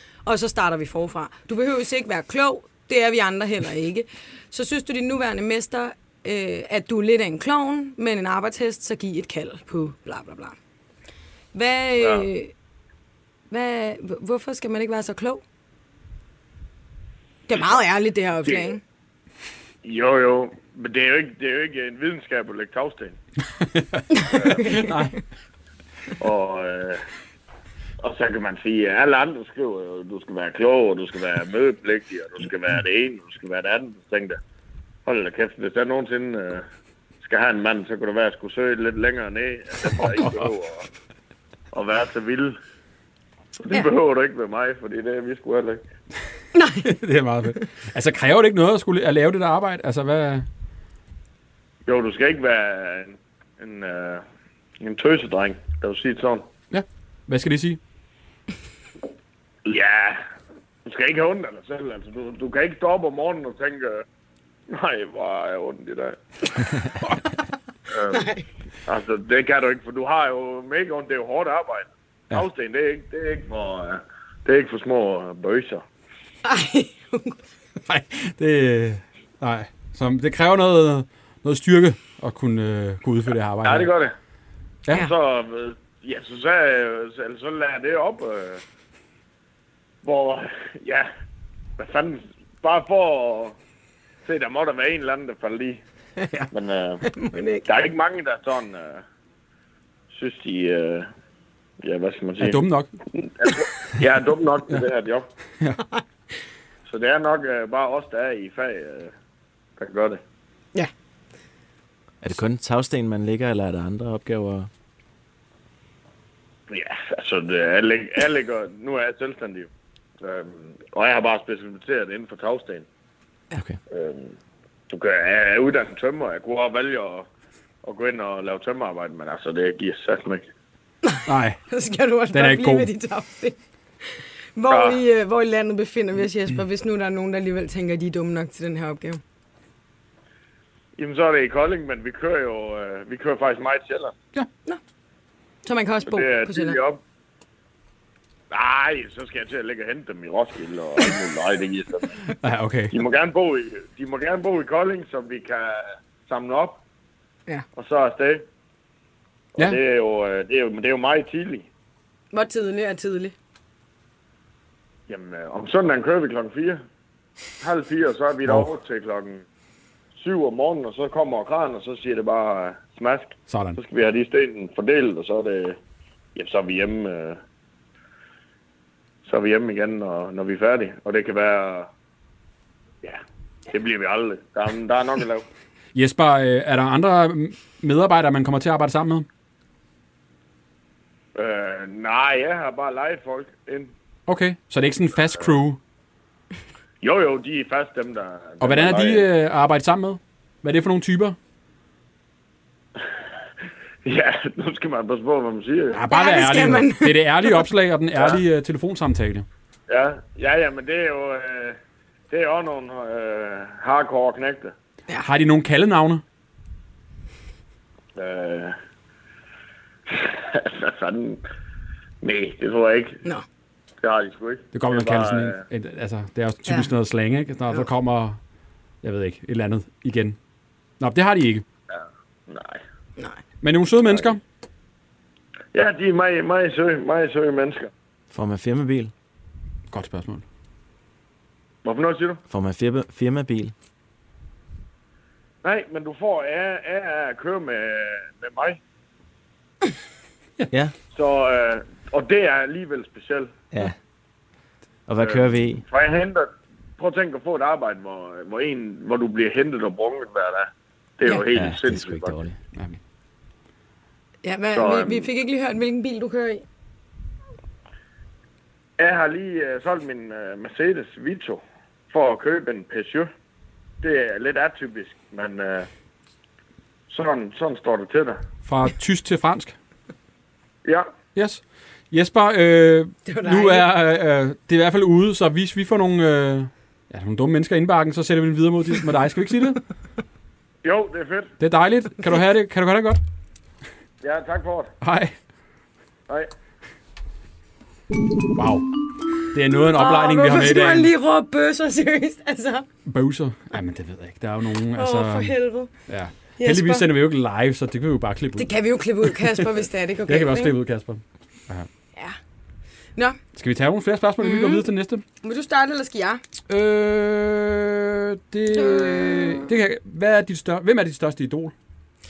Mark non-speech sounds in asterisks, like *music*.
Og så starter vi forfra. Du behøver ikke være klog. Det er vi andre heller ikke. Så synes du, din nuværende mester, øh, at du er lidt af en klovn, men en arbejdshest, så giv et kald på bla bla bla. Hvad, øh, hvad, h- hvorfor skal man ikke være så klog? Det er meget ærligt, det her opslag, ikke? Jo, jo. Men det er jo ikke, det er jo ikke en videnskab at lægge tagsten. Nej. Og, øh, og så kan man sige, at alle andre skriver jo, du skal være klog, og du skal være mødepligtig, og du skal være det ene, og du skal være det andet. Så tænkte jeg, hold da kæft, hvis der nogensinde øh, skal have en mand, så kunne det være, at jeg skulle søge lidt længere ned. at Jeg ikke behøver at, at være så vild. Det Ja. behøver du ikke med mig, fordi det er vi sgu heller ikke. *laughs* det er meget fedt. Altså, kræver det ikke noget at, skulle, at lave det der arbejde? Altså, hvad... Jo, du skal ikke være en, en, øh, en tøsedreng, der vil sige det sådan. Hvad skal det sige? Ja, du skal ikke have ondt af dig selv. Altså, du, du kan ikke stå op om morgenen og tænke, nej, hvor er jeg ondt i dag. øhm, altså, det kan du ikke, for du har jo mega ondt. Det er jo hårdt arbejde. Ja. Ja. Afsten, det er ikke, det er ikke for... øh, det er ikke for små øh, bøjser. Ej, *laughs* Nej, det... Nej. Så det kræver noget, noget styrke at kunne, øh, kunne udføre det her arbejde. Ja, det gør det. Ja. Så, øh, ja, så, så, øh, så, eller så lader jeg det op, øh, hvor, ja, hvad fanden, bare for at se, der må der være en eller anden, der falder i. Ja. Men øh, der er ikke mange, der sådan, øh, synes de, øh, ja, hvad skal man sige? Er dumme nok? Jeg er dum nok til *laughs* det her job. Så det er nok øh, bare os, der er i fag, øh, der gør det. Er det kun tagsten, man ligger, eller er der andre opgaver? Ja, altså, det, alle, alle gør, nu er jeg selvstændig. jo. Øhm, og jeg har bare specialiseret inden for tagsten. Okay. Øhm, du kan, jeg er uddannet tømmer. Jeg kunne også vælge at, at gå ind og lave tømmerarbejde, men altså, det giver satme ikke. Nej, *laughs* Så skal du også Den er bare ikke blive god. Ah. ved dit afsnit. Hvor, i, øh, hvor i landet befinder vi os, Jesper, hvis nu der er nogen, der alligevel tænker, at de er dumme nok til den her opgave? Jamen, så er det i Kolding, men vi kører jo øh, vi kører faktisk meget til Sjælland. Så man kan også Så bo det er på Sjælland. tidligt op. Nej, så skal jeg til at ligge og hente dem i Roskilde og alt muligt. Nej, det giver sig. ja, okay. De må gerne bo i, de må gerne bo i Kolding, som vi kan samle op. Ja. Og så afsted. Og Ja. ja. det, er jo, øh, det, er jo, men det er jo meget tidligt. Hvor tidligt er tidligt? Jamen, øh, om søndagen kører vi klokken 4. Halv 4, og så er vi derovre til klokken 7 om morgenen, og så kommer kranen, og så siger det bare øh, smask. Sådan. Så skal vi have de sten fordelt, og så er det... Ja, så er vi hjemme... Øh, så er vi hjemme igen, når, når vi er færdige. Og det kan være... Ja, det bliver vi aldrig. Der er, der er nok at lave. Jesper, øh, er der andre medarbejdere, man kommer til at arbejde sammen med? Øh, nej, jeg har bare lejet folk ind. Okay, så det er ikke sådan en fast crew. Jo, jo, de er fast dem, der... dem, Og hvordan der er de lejer ind. øh, at arbejde sammen med? Hvad er det for nogle typer? Ja, *laughs* nu skal man passe på, hvad man siger. Ja, bare Ja, være det skal ærlig. man. nu. Det er det ærlige opslag *laughs* og den ærlige øh, telefonsamtale. Ja, ja, ja, men det er jo... Øh, det er jo også nogle øh, hardcore knægte. Har de nogle kaldenavne? Øh, *laughs* hvad fanden? Nej, det tror jeg ikke. Nå. Det har de sgu ikke. Det kommer man er bare, kalder sådan øh, en, et, altså, det er også typisk Ja. noget slang, ikke? Når der kommer, jeg ved ikke, et eller andet igen. Nå, det har de ikke. Nej. Men nogle søde mennesker. Ja, de er meget, meget søge, meget søge mennesker. Får man firmabil? Godt spørgsmål. Hvorfor noget siger du? Får man firma, firmabil? Nej, men du får af, af at køre med, med mig. Ja. Så, øh, og det er alligevel specielt. Ja. Og hvad kører vi i? For jeg henter... Prøv at tænke at få et arbejde, hvor, hvor, en, hvor du bliver hentet og brunket hver dag. Det er jo helt Ja, det er sgu sindssygt. ikke dårligt. Jamen, Ja, hvad, Så, vi, øhm, vi fik ikke lige hørt, hvilken bil du kører i. Jeg har lige øh, solgt min øh, Mercedes Vito for at købe en Peugeot. Det er lidt atypisk, men øh, sådan, sådan står det til dig. Fra tysk til fransk. Ja, Yes. Jesper, øh, Det var nu er øh, øh, det er i hvert fald ude, så hvis vi får nogle, øh, ja, nogle dumme mennesker i indbakken, så sætter vi den videre mod, de- mod dig. Skal vi ikke sige det? jo, det er fedt. Det er dejligt. Kan du have det? Kan du have det godt? Ja, tak for det. Hej. Hej. Wow. Det er noget af en oplejning, Åh, vi hvorfor har med i skulle dag. man lige råbe bøsser, seriøst? Altså, Bowser. Ej, men det ved jeg ikke. Der er jo nogen, altså altså... åh, for helvede. ja. Heldigvis sender vi jo ikke live, så det kan vi jo bare klippe ud. Det kan vi jo klippe ud, Kasper, hvis det er det går Det kan vi galt, også ikke? klippe ud, Kasper. Nå, Mm. Skal vi tage nogle flere spørgsmål, inden vi går videre til næste? må du starte, eller skal jeg? Øh, det, Øh. det kan, hvad er dit større, hvem er dit største idol?